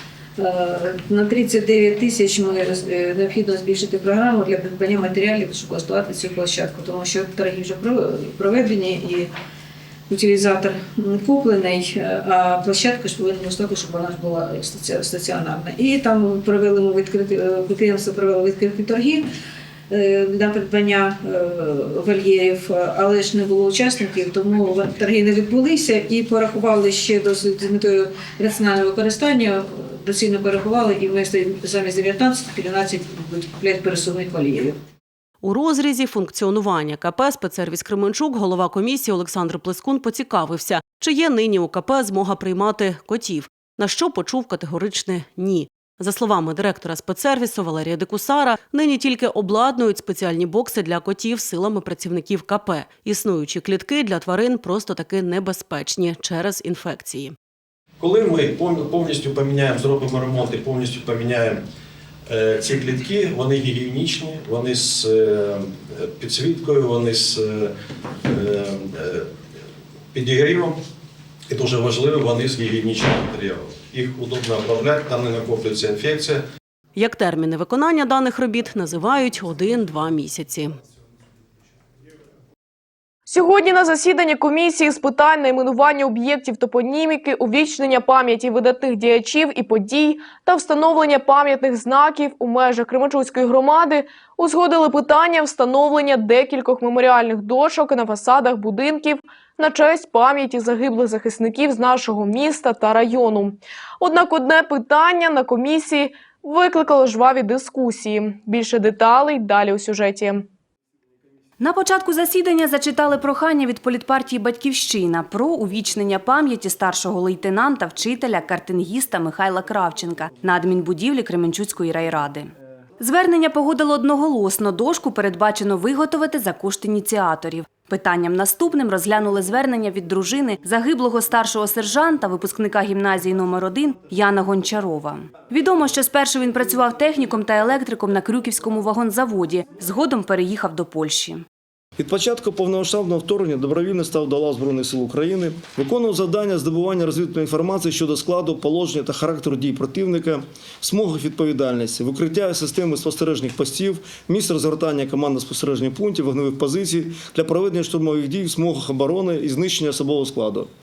на 39 тисяч ми е, необхідно збільшити програму для придбання матеріалів, щоб влаштувати цю площадку, тому що торги вже проведені і утилізатор куплений, е, а площадка ж повинна влаштувати, щоб вона ж була стаціонарна. І там провели ми відкриті е, підприємство провело відкриті торги е, на придбання е, вольєрів, е, але ж не було учасників, тому торги не відбулися і порахували ще досить з метою раціонального використання. Доцільно порахували і вместо замість 19 15 будуть пересувних вольєрів. У розрізі функціонування КП «Спецсервіс Кременчук» голова комісії Олександр Плескун поцікавився, чи є нині у КП змога приймати котів, на що почув категоричне «ні». За словами директора спецсервісу Валерія Декусара, нині тільки обладнують спеціальні бокси для котів силами працівників КП. Існуючі клітки для тварин просто таки небезпечні через інфекції. Коли ми пов- повністю поміняємо, зробимо ремонт і повністю поміняємо е, ці клітки, вони гігієнічні, вони з е, підсвіткою, вони з е, підігрівом. І дуже важливо, вони з гігієнічним матеріалом. Їх удобно обробляти, там не накоплюється інфекція. Як терміни виконання даних робіт називають 1-2 місяці. Сьогодні на засіданні комісії з питань найменування об'єктів топоніміки, увічнення пам'яті видатних діячів і подій та встановлення пам'ятних знаків у межах Кременчуцької громади узгодили питання встановлення декількох меморіальних дошок на фасадах будинків на честь пам'яті загиблих захисників з нашого міста та району. Однак одне питання на комісії викликало жваві дискусії. Більше деталей далі у сюжеті. На початку засідання зачитали прохання від політпартії Батьківщина про увічнення пам'яті старшого лейтенанта, вчителя, картингіста Михайла Кравченка на адмінбудівлі Кременчуцької райради. Звернення погодило одноголосно. Дошку передбачено виготовити за кошти ініціаторів. Питанням наступним розглянули звернення від дружини загиблого старшого сержанта, випускника гімназії номер 1 Яна Гончарова. Відомо, що спершу він працював техніком та електриком на Крюківському вагонзаводі, згодом переїхав до Польщі. Від початку повномасштабного вторгнення добровільно став до Збройних сил України, виконував завдання здобування розвідної інформації щодо складу, положення та характеру дій противника, смугах відповідальності, викриття системи спостережних постів, місць розгортання командно спостережних пунктів, вогневих позицій для проведення штурмових дій в смугах оборони і знищення особового складу.